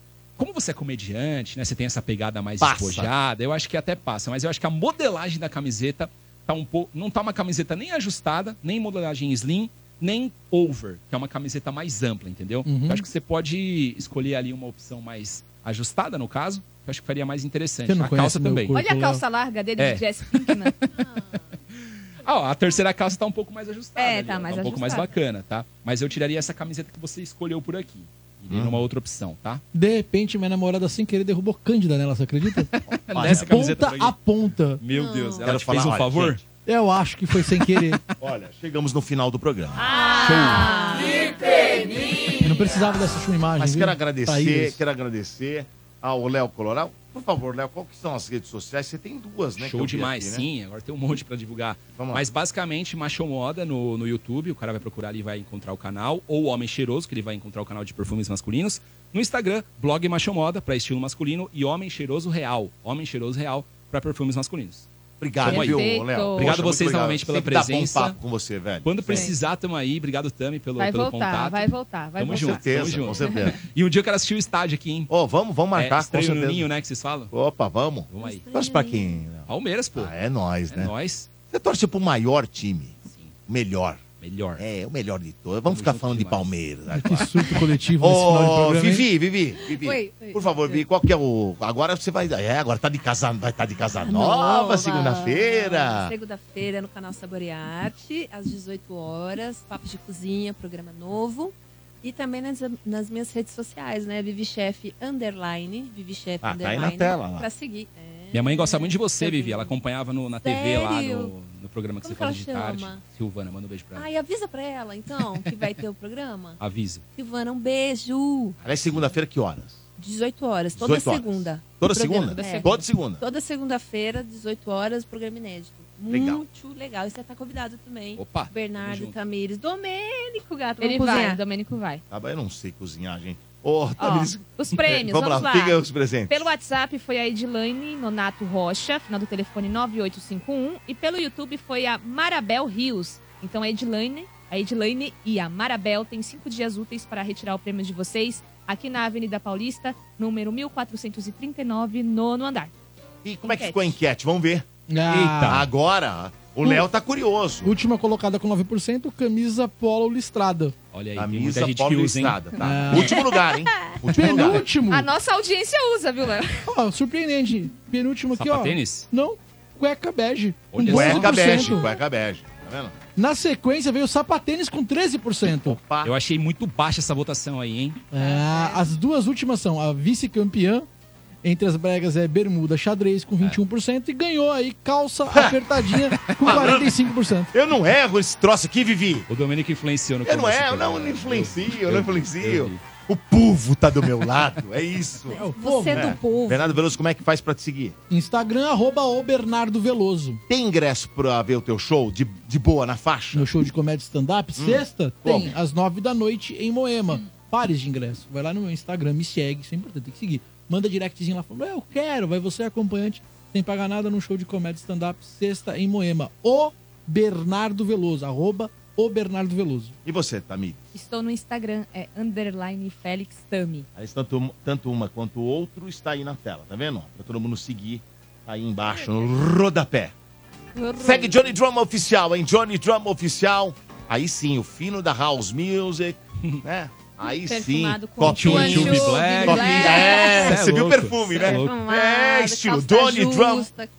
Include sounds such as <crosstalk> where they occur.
Como você é comediante, né? Você tem essa pegada mais Passa. espojada, eu acho que até passa, mas eu acho que a modelagem da camiseta tá um pouco. Não tá uma camiseta nem ajustada, nem modelagem slim, nem over, que é uma camiseta mais ampla, entendeu? Uhum. Eu acho que você pode escolher ali uma opção mais ajustada, no caso, que eu acho que faria mais interessante. Você não a conhece calça meu também. Olha a calça larga dele É. de Jess Pinkman. Ah, ó, a terceira calça tá um pouco mais ajustada. É, ali, tá ó, mais um pouco mais ajustada. bacana, tá? Mas eu tiraria essa camiseta que você escolheu por aqui. Iria Ah. numa outra opção, tá? De repente, minha namorada sem querer derrubou Cândida nela, você <laughs> acredita? Nessa camiseta ponta pra a ponta. Meu Deus, ela Quero te falar, fez um olha, favor? gente. Eu acho que foi sem <laughs> querer. Olha, chegamos no final do programa. Ah. que Eu não precisava dessa sua imagem. Mas viu? quero agradecer, Thaís. quero agradecer ao Léo Coloral. Por favor, Léo, qual que são as redes sociais? Você tem duas, né? que Show eu vi demais, aqui, né? sim. Agora tem um monte pra divulgar. Vamos lá. Mas basicamente, Macho Moda no, no YouTube, o cara vai procurar ali e vai encontrar o canal. Ou Homem Cheiroso, que ele vai encontrar o canal de perfumes masculinos. No Instagram, blog Macho Moda pra estilo masculino e Homem Cheiroso Real. Homem Cheiroso Real pra perfumes masculinos. Obrigado, Tamo aí. viu, Léo? Poxa, Obrigado a muito vocês obrigado. novamente pela Sempre dá bom presença. papo com você, velho. Quando Sim. precisar, tamo aí. Obrigado, Tami, pelo, Vai pelo voltar, contato. vai voltar, vai Tamo voltar. junto, certeza, tamo junto. com certeza. <laughs> E um dia eu quero assistir o estádio aqui, hein? Ô, vamos, vamos marcar, é, com estreia no certeza. Ninho, né, que vocês falam? Opa, vamos. Vamos aí. Torce pra quem? Palmeiras, pô. Ah, é nós, né? É nós. Você torce pro maior time. Melhor. Melhor. É, o melhor de todos. Vamos ficar falando de Palmeiras. Que surto coletivo nesse final de Ô, programa, hein? Vivi, Vivi, Vivi. Oi, Por favor, Vivi, qual que é o. Agora você vai. É, agora tá de casa, vai estar de casa nova, Ah, segunda-feira. Segunda-feira no canal Sabor e Arte, às 18 horas, papo de cozinha, programa novo. E também nas, nas minhas redes sociais, né? Vivi Chef Underline, Vivi Chef Ah, tá aí Underline. na tela, lá. Tá. Pra seguir. É. Minha mãe gosta muito de você, Vivi. Ela acompanhava no- na TV lá no, Sério? no programa que Como você que ela faz de tarde. chama? Silvana, manda um beijo pra ela. Ai, avisa pra ela, então, que vai ter o programa. <laughs> Aviso. Silvana, um beijo. Aliás, segunda-feira, que horas? 18 horas, toda 18 horas. segunda. Toda O programa- segunda? É. Toda segunda. Toda segunda-feira, 18 horas, programa inédito. Legal. Muito legal. E você tá convidado também. Opa, tamo Bernardo, junto. Tamires, Domênico, gato. Ele vamos vai, cozinhar. Domênico vai. Ah, mas eu não sei cozinhar, gente. Ô, Ó, Tamiris, os prêmios, Vamos vamos, lá, diga os presentes. Pelo WhatsApp foi a Edilane Nonato Rocha, final do telefone 9851. E pelo YouTube foi a Marabel Rios. Então a Edilane, a Edilane e a Marabel têm cinco dias úteis para retirar o prêmio de vocês aqui na Avenida Paulista, número 1439, nono andar. E como é que ficou a enquete? Vamos ver. Ah. Eita, agora o Uh. Léo tá curioso. Última colocada com 9%, camisa polo listrada. Olha aí, tem Camisa muita gente que Paulo usa, hein? Estrada, tá? Ah. Último lugar, <laughs> hein? Último lugar. Penúltimo. Ah, A nossa audiência usa, viu, Léo? Ó, surpreendente. Penúltimo aqui, ó. Sapatênis? Não, cueca bege. com É Cueca 12%. bege, cueca bege. Tá vendo? Na sequência veio sapatênis com 13%. Eu achei muito baixa essa votação aí, hein? Ah, as duas últimas são a vice-campeã. Entre as bregas é bermuda xadrez com 21% e ganhou aí calça apertadinha com 45%. Eu não erro esse troço aqui, Vivi. O Domênico influenciou no Eu não começo do é, eu programa. não não influencio, eu eu não vi, eu influencio. O povo tá do meu lado, é isso. É o povo. Você é do povo. Bernardo Veloso, como né? é que faz pra te seguir? Instagram, arroba o Bernardo Veloso. Tem ingresso pra ver o teu show de, de boa na faixa? No show de comédia stand-up, sexta, tem Como? às nove da noite em Moema. Pares de ingresso. Vai lá no meu Instagram, me segue, isso é importante, tem que seguir. Manda directzinho lá, falando, eu quero, vai você acompanhante, sem pagar nada, num show de comédia stand-up, sexta em Moema. O Bernardo Veloso, arroba o Bernardo Veloso. E você, Tamir? Estou no Instagram, é underline Félix Tami. Aliás, tanto, um, tanto uma quanto o outro está aí na tela, tá vendo? Pra todo mundo seguir tá aí embaixo, no rodapé. Segue Johnny Drum Oficial, hein? Johnny Drum Oficial. Aí sim, o fino da House <laughs> Music, né? Aí sim, Perfumado com copinho, Tube Tube Black. copinho- Cê É, é você viu o louco, perfume, cê é né? louco. É, estilo Johnny Drum